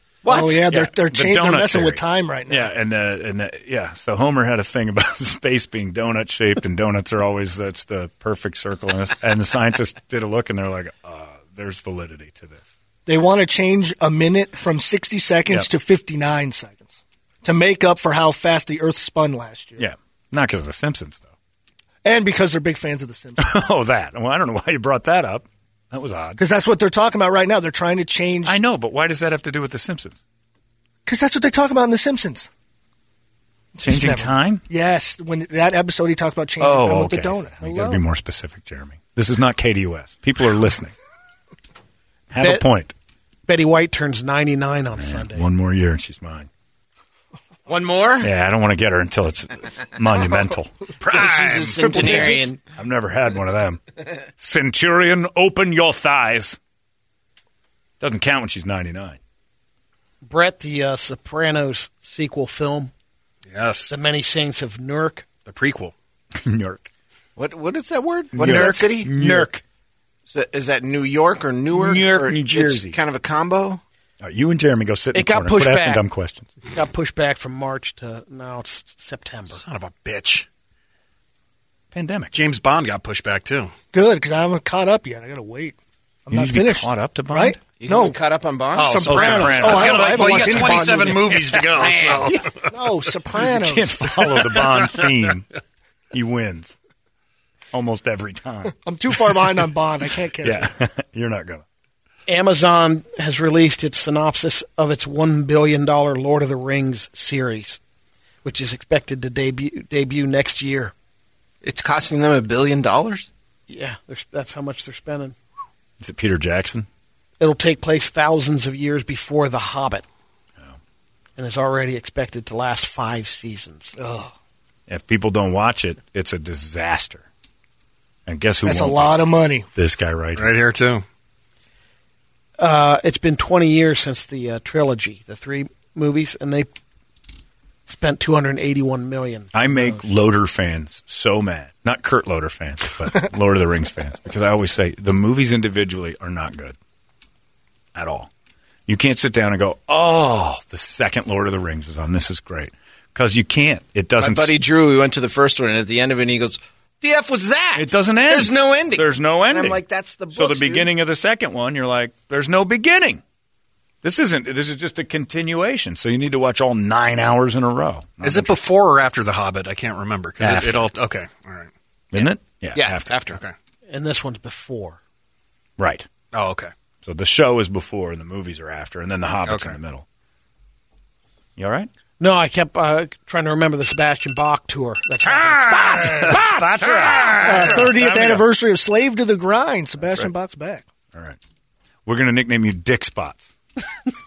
What? Oh yeah, they're they're, the cha- they're donut messing with theory. time right now. Yeah, and the, and the, yeah. So Homer had a thing about space being donut shaped, and donuts are always that's the perfect circle. And, this, and the scientists did a look, and they're like, uh, "There's validity to this." They want to change a minute from 60 seconds Yeah. to 59 seconds to make up for how fast the Earth spun last year. Yeah, not because of the Simpsons though. And because they're big fans of The Simpsons. oh, that. Well, I don't know why you brought that up. That was odd. Because that's what they're talking about right now. They're trying to change. I know, but why does that have to do with the Simpsons? Because that's what they talk about in The Simpsons. Changing never- time? Oh, Yes, when that episode he talked about changing time with the You donut. got Hello. to be more specific, Jeremy. This is not KDOS. People are listening. Have a Bet- point. Betty White turns 99 on Sunday. One more year and she's mine. One more? Yeah, I don't want to get her until it's monumental. She's a centenarian. I've never had one of them. Centurion, open your thighs. Doesn't count when she's 99. Brett, the uh, Sopranos sequel film, Yes. The Many Saints of Nurk. The prequel. York. What, what is that word? What is that city? Nurk. Is that, is that New York or Newark? New York, or New it's Jersey. kind of a combo? All right, you and Jeremy go sit in It the got corner. pushed Quit asking back. dumb questions. Got pushed back from March to now it's September. Son of a bitch. Pandemic. James Bond got pushed back, too. Good, because I haven't caught up yet. I gotta wait. I'm You not need to be finished. caught up to Bond? Right? You no, haven't caught up on Bond? Oh, Sopranos. Sopranos. Oh, I was I gonna- haven't- I haven't well, you watched got any Bond 27 movies to go. So. no, Sopranos. can't follow the Bond theme. He wins almost every time. I'm too far behind on Bond. I can't catch up. Yeah, you're not gonna. Amazon has released its synopsis of its $1 billion Lord of the Rings series, which is expected to debut, debut next year. It's costing them a billion dollars? Yeah, they're- that's how much they're spending. Is it Peter Jackson? It'll take place thousands of years before The Hobbit Oh. and is already expected to last five seasons. If people don't watch it, it's a disaster. And guess who? That's a won't? lot of money. This guy right here. Right here, too. Uh, it's been 20 years since the uh, trilogy, the three movies, and they spent 281 million. I make Loader fans so mad. Not Kurt Loader fans, but Lord of the Rings fans, because I always say the movies individually are not good at all. You can't sit down and go, "Oh, the second Lord of the Rings is on. This is great," because you can't. It My doesn't. buddy Drew, we went to the first one, and at the end of it, he goes, "The f was that? It doesn't end. There's no ending. There's no And ending. I'm like, that's the book. so the beginning of the second one, you're like, there's no beginning. This isn't. This is just a continuation. So you need to watch all nine hours in a row. Not Is it before or after The Hobbit? I can't remember. Because After. it, it all. Okay. All right. Isn't it? Yeah, After. after. Okay. And this one's before. Right. Oh, okay. So the show is before, and the movies are after, and then the Hobbit's Okay. in the middle. You all right? No, I kept uh, trying to remember the Sebastian Bach tour. That's happening. That's right. Uh, 30th go. anniversary of Slave to the Grind. Sebastian Bach's back. All right. We're gonna nickname you Dick Spots.